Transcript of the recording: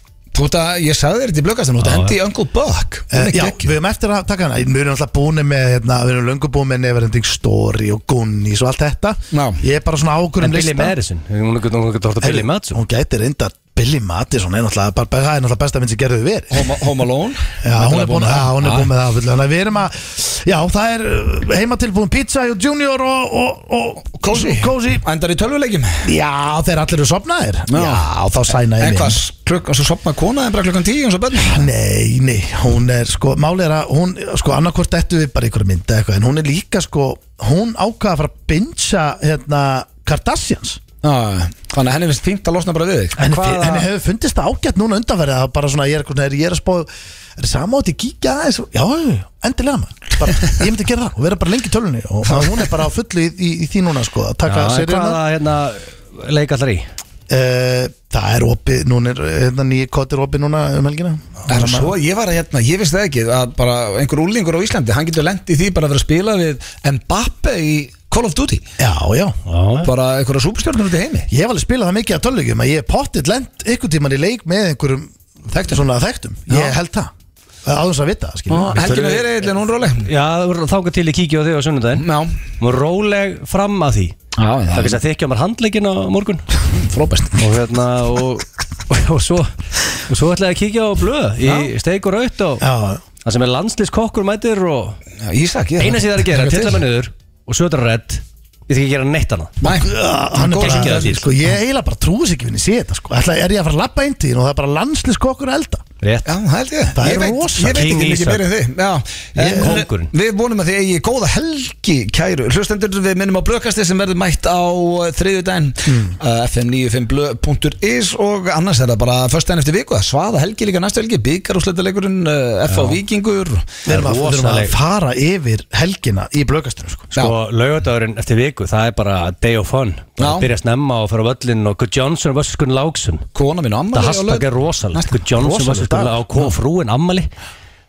Þú veit að ég sagði þér þetta í blöggast Þú veit að Já. hendi í Uncle Buck Hún Uh, er já, geggjuð. við erum eftir að taka hana Við erum alltaf búin með, hérna, við erum löngu búin með Neverending Story og Gunnis og allt þetta Já. Ég er bara svona ákvörðum En Billy Madison Hún er hún er ekki tórt að Billy Madison Hún gæti reynda Billy Madison er náttúrulega, bara, bara, það er náttúrulega besta minn sem gerðu við verið Home, home Alone Já, hún er búin, með já, það. hún er Já. Ah. búin með það fullu. Þannig að við erum að, já, það er uh, heimatilbúin pizza og junior og, og, og Cozy Cozy. Endar í tölvuleikjum Já, þeir allir eru sopnaðir Já. Já, þá sæna ég En mig. hvað, klukk, og svo sopna kona en bara klukkan tíu eins og bönn Nei, nei, hún er sko Málið er að hún, sko annarkvort ættu við bara einhverja mynda eitthvað En hún er líka sko Hún ákvaða að fara að binja hérna Kardashians Þannig að henni finnst fínt að losna bara við þig Henni, Hvaða- henni hefur fundist það ágætt núna undanverið að bara svona, ég er, svona, er, ég er að spá er sama átt í kíkja aðeins já, endilega maður, bara, ég myndi gera það og vera bara lengi í tölunni og, og hún er bara á fullu í, í, í því núna sko, að Já, taka en seríuna hvaða hérna leik allar í? uh, það er opið, núna er hérna, nýja kott er opið núna um helgina En svo ég var að hérna, ég vissi það ekki að bara einhver úlingur á Íslandi, hann getur lent í því bara að vera að spila við Mbappe í Call of Duty já, já Já bara einhverja súpstjórnur út í heimi Ég hef alveg spilað það mikið að tölvögjum að ég er pottitt lent ykkur tíman í leik með einhverjum þekktum, svona þekktum, ég Já. held það áðurins að vita, skiljum Helginu er eiginlega núna róleg Já, þáka til í kíkja á þig á sunnudaginn Já, Mm. Hún er róleg fram að því Það er já, kannski að þykja mér handlegin á morgun frábæst Og hérna og, og, og svo Og svo ætla ég að kíkja á blöð Í steik og raut og Já, Það sem er landsliskokkur mætir og Ísak, ég Eina sem það er að gera, Taka til. tilla mig niður Og svo er þetta redd Ég þarf ekki að gera neitt annað Nei, Ah, hann er Góð bara, skyggjaður dýr. sko, ég eiginlega bara trúi sér ekki finn ég sé þetta, sko, ætla er ég að fara að labba einn tíðin og það er bara landsliskokkur að elda Rétt Já, það held ég Það ég er veit, rosa. Ég veit King ekki mikið Ísak. meira en þið Já, Ég er En kóngurinn. Við vonum að þið eigi góða helgi kæru Hlustendur við minnum á blökasti sem verður mætt á eh, þriðju daginn Hmm. fm95blö.is og annars er það bara först daginn eftir viku að svaða helgi líka næstu helgi byggar úrslutaleikurinn uh, FH Víkingur Við erum að, við erum að rosaleg. fara yfir helgina í blökastunum, sko Sko, laugardagurinn eftir viku, það er bara day of fun Já. Bara að byrja snemma og fara á völlin og Good Johnson vs. Gunn Láksson Kona mín og amma Það hashtag er rosalegt Good Johnson vs. Gunn Láksson og hvað frúin ammali